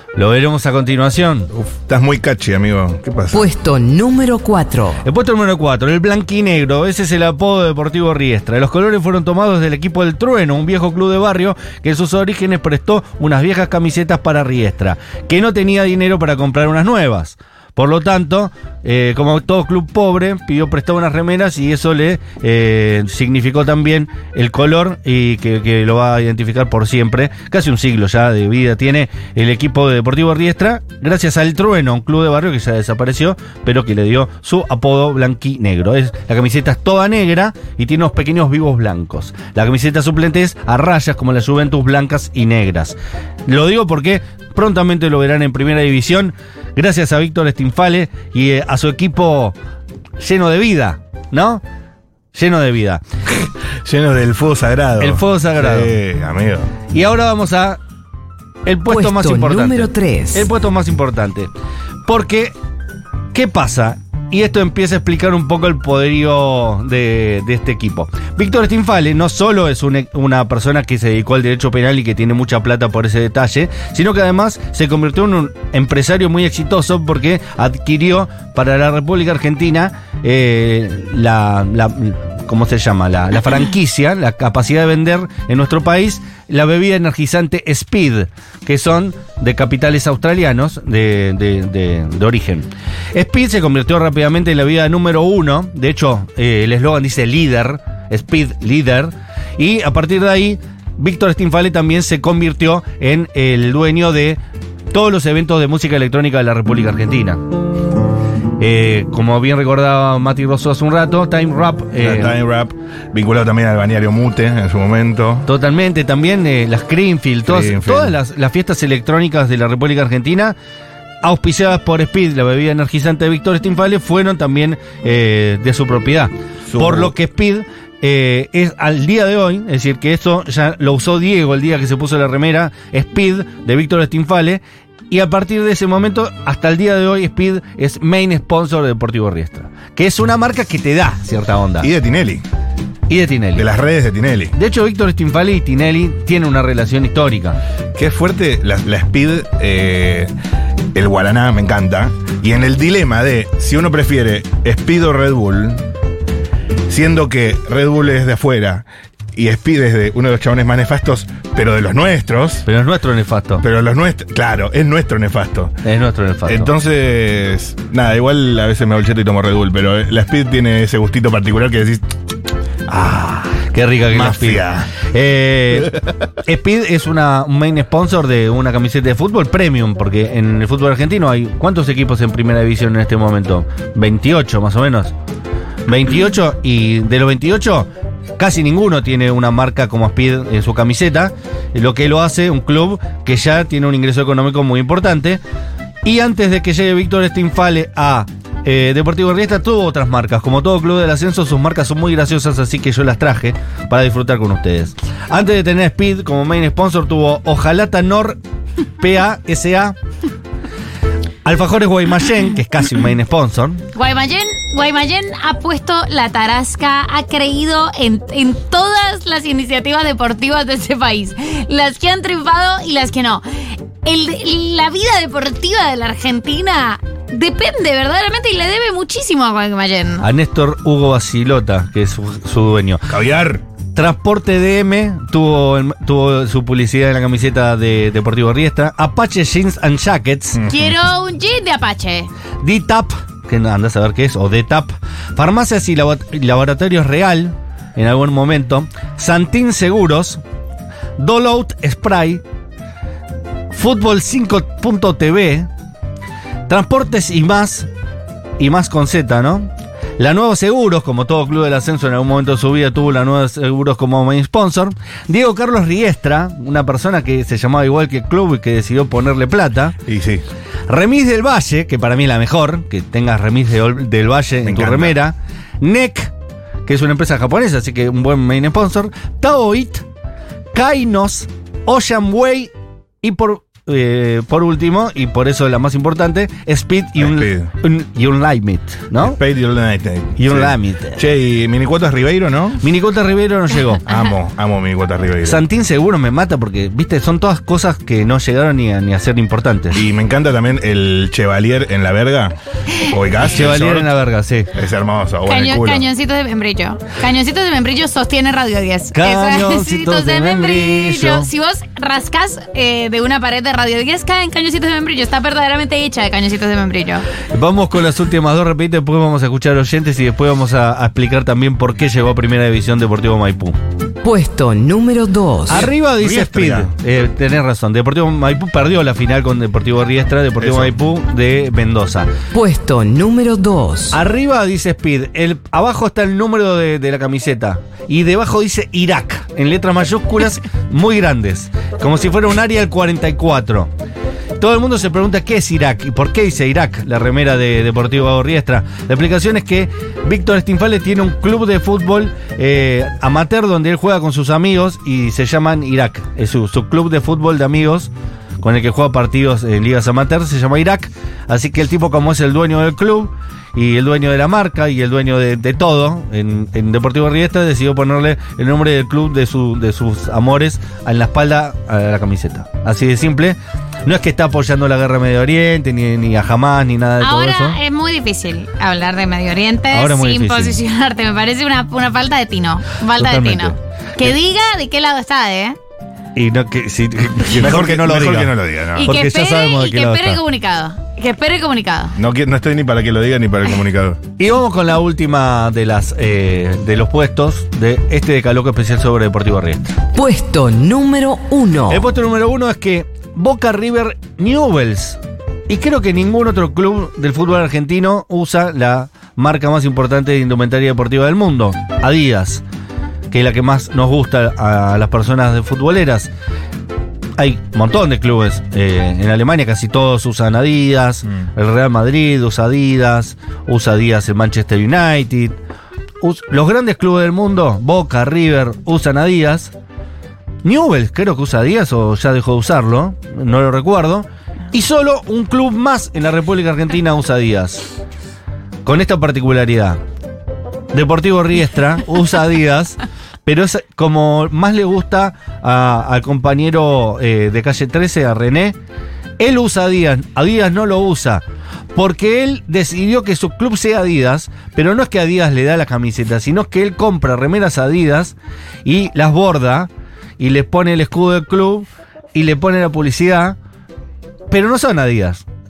Lo veremos a continuación. Uf, estás muy catchy, amigo. ¿Qué pasa? Puesto número 4. El puesto número 4, el blanquinegro, ese es el apodo de Deportivo Riestra. Los colores fueron tomados del equipo del Trueno, un viejo club de barrio que en sus orígenes prestó unas viejas camisetas para Riestra, que no tenía dinero para comprar unas nuevas. Por lo tanto, eh, como todo club pobre, pidió prestado unas remeras y eso le eh, significó también el color y que, que lo va a identificar por siempre. Casi un siglo ya de vida tiene el equipo de Deportivo Riestra, gracias al Trueno, un club de barrio que ya desapareció, pero que le dio su apodo blanquinegro. Es, la camiseta es toda negra y tiene unos pequeños vivos blancos. La camiseta suplente es a rayas como las Juventus blancas y negras. Lo digo porque prontamente lo verán en primera división, gracias a Víctor Stinfale y eh, a su equipo lleno de vida, ¿no? Lleno de vida. Lleno del fuego sagrado. El fuego sagrado. Sí, amigo. Y ahora vamos a El puesto, Puesto más importante. número tres. El puesto más importante. Porque, ¿qué pasa? Y esto empieza a explicar un poco el poderío de, de este equipo. Víctor Stinfale no solo es un- una persona que se dedicó al derecho penal y que tiene mucha plata por ese detalle, sino que además se convirtió en un empresario muy exitoso porque adquirió para la República Argentina eh, la- la, ¿cómo se llama? La, la franquicia, la capacidad de vender en nuestro país la bebida energizante Speed, que son de capitales australianos de, de- de- de origen. Speed se convirtió rápidamente en la bebida número uno, de hecho eh, el eslogan dice líder, Speed líder, y a partir de ahí Víctor Stinfale también se convirtió en el dueño de todos los eventos de música electrónica de la República Argentina. Eh, como bien recordaba Mati Rosso hace un rato, Time Rap. eh, Time Rap, vinculado también al baniario Mute en su momento. Totalmente, también eh, las Greenfield, todas, Greenfield. todas las, las fiestas electrónicas de la República Argentina, auspiciadas por Speed, la bebida energizante de Víctor Stinfale, fueron también eh, de su propiedad. Su- Por lo que Speed eh, es al día de hoy, es decir, que eso ya lo usó Diego el día que se puso la remera Speed de Víctor Stinfale, y a partir de ese momento, hasta el día de hoy, Speed es main sponsor de Deportivo Riestra, que es una marca que te da cierta onda. Y de Tinelli, Y de Tinelli. de las redes de Tinelli. De hecho, Víctor Stinfale y Tinelli tienen una relación histórica. Qué fuerte la, la Speed, eh, el Guaraná me encanta. Y en el dilema de si uno prefiere Speed o Red Bull, siendo que Red Bull es de afuera y Speed es de uno de los chabones más nefastos, pero de los nuestros. Pero es nuestro nefasto. Pero los nuestros, claro, es nuestro nefasto. es nuestro nefasto. Entonces, nada, igual a veces me hago el cheto y tomo Red Bull, pero eh, la Speed tiene ese gustito particular que decís, Ah, Qué rica que es la Mafia. Speed. Eh, Speed es una, un main sponsor de una camiseta de fútbol premium, porque en el fútbol argentino hay. ¿Cuántos equipos en primera división en este momento? 28 más o menos. 28 y de los 28 casi ninguno tiene una marca como Speed en su camiseta, lo que lo hace un club que ya tiene un ingreso económico muy importante. Y antes de que llegue Víctor Stinfale a eh, Deportivo Riestra, tuvo otras marcas. Como todo club del ascenso, sus marcas son muy graciosas, así que yo las traje para disfrutar con ustedes. Antes de tener Speed como main sponsor, tuvo Ojalata Nor PASA. Alfajores Guaymallén, que es casi un main sponsor. Guaymallén, Guaymallén ha puesto la tarasca, ha creído en, en todas las iniciativas deportivas de este país, las que han triunfado y las que no. El- la vida deportiva de la Argentina depende verdaderamente y le debe muchísimo a Guaymallén. A Néstor Hugo Basilota, que es su, su dueño. caviar. Transporte DM tuvo, el- tuvo su publicidad en la camiseta de Deportivo Riestra. Apache Jeans and Jackets. Quiero un jean de Apache. DTAP, que andás a ver qué es, o DTAP. Farmacias y labo- y Laboratorios Real, en algún momento. Santín Seguros. Dolout Spray. Fútbol 5.tv. Transportes y más. Y más con Z, ¿no? La Nueva Seguros, como todo club del ascenso en algún momento de su vida tuvo la Nueva Seguros como main sponsor. Diego Carlos Riestra, una persona que se llamaba igual que club y que decidió ponerle plata. Y sí, Remis del Valle, que para mí es la mejor, que tengas Remis de Ol- del Valle en Me tu encanta. remera. NEC, que es una empresa japonesa, así que un buen main sponsor. Taoit, Kainos, Ocean Way y por, eh, por último, y por eso la más importante, Speed y un, Speed. un- y un Limit, ¿no? Speed y United. Y un Sí. Limit. Che, y Minicuotas Ribeiro, ¿no? Minicota Rivero no llegó. Amo, amo Minicuotas Ribeiro. Santín seguro me mata porque, viste, son todas cosas que no llegaron ni a, ni a ser importantes. y me encanta también el Chevalier en la verga. O el gas, el Chevalier short. en la verga, sí. Es hermoso, o en el Caño- culo. cañoncitos de membrillo. Cañoncitos de membrillo sostiene Radio 10. Cañoncitos de membrillo. Si vos rascas eh, de una pared de Radio 10, caen cañoncitos de membrillo. Está verdaderamente hecha de cañoncitos de membrillo. Vamos con las últimas dos, repito, después vamos a escuchar oyentes y después vamos a, a explicar también por qué llegó a Primera División Deportivo Maipú. Puesto número 2. Arriba dice Riestra. Speed. Eh, tenés razón, Deportivo Maipú perdió la final con Deportivo Riestra, Deportivo Eso. Maipú de Mendoza. Puesto número 2. Arriba dice Speed, el, abajo está el número de, de la camiseta y debajo dice Irak, en letras mayúsculas muy grandes, como si fuera un área al 44. Todo el mundo se pregunta qué es Irak y por qué dice Irak la remera de Deportivo Riestra. La explicación es que Víctor Stinfale tiene un club de fútbol eh, amateur donde él juega con sus amigos y se llaman Irak. Es su, su club de fútbol de amigos con el que juega partidos en ligas amateur, se llama Irak. Así que el tipo como es el dueño del club y el dueño de la marca y el dueño de, de todo en, en Deportivo Riestra decidió ponerle el nombre del club de, su- de sus amores en la espalda a la camiseta. Así de simple. No es que está apoyando la guerra de Medio Oriente, ni, ni a Hamas, ni nada de todo Ahora eh, eso. es muy difícil hablar de Medio Oriente Ahora es sin muy difícil. posicionarte. Me parece una, una falta de tino. Falta Totalmente. de tino. Que diga de qué lado está, ¿eh? Y no que, sí, Mejor que no lo diga. diga. que no lo diga, no. y Ah. porque que ya espere, sabemos de y qué que lado espere está. comunicado. Que espere comunicado. No, qui- no estoy ni para que lo diga ni para el comunicador. Y vamos con la última de las eh, de los puestos de este decaloco especial sobre Deportivo Riestra. Puesto número 1. El puesto número uno es que Boca River Newells. Y creo que ningún otro club del fútbol argentino usa la marca más importante de indumentaria deportiva del mundo, Adidas, que es la que más nos gusta a las personas de futboleras. Hay un montón de clubes eh, en Alemania, casi todos usan Adidas. El Real Madrid usa Adidas, usa Adidas el Manchester United. Us- los grandes clubes del mundo, Boca, River, usan Adidas. Newell's creo que usa Díaz o ya dejó de usarlo, no lo recuerdo. Y solo un club más en la República Argentina usa Díaz. Con esta particularidad. Deportivo Riestra usa Díaz, pero es como más le gusta a- al compañero eh, de calle 13, a René, él usa Adidas, Adidas no lo usa. Porque él decidió que su club sea Adidas, pero no es que Adidas le da la camiseta, sino que él compra remeras Adidas y las borda y les pone el escudo del club y le pone la publicidad, pero no son Adidas.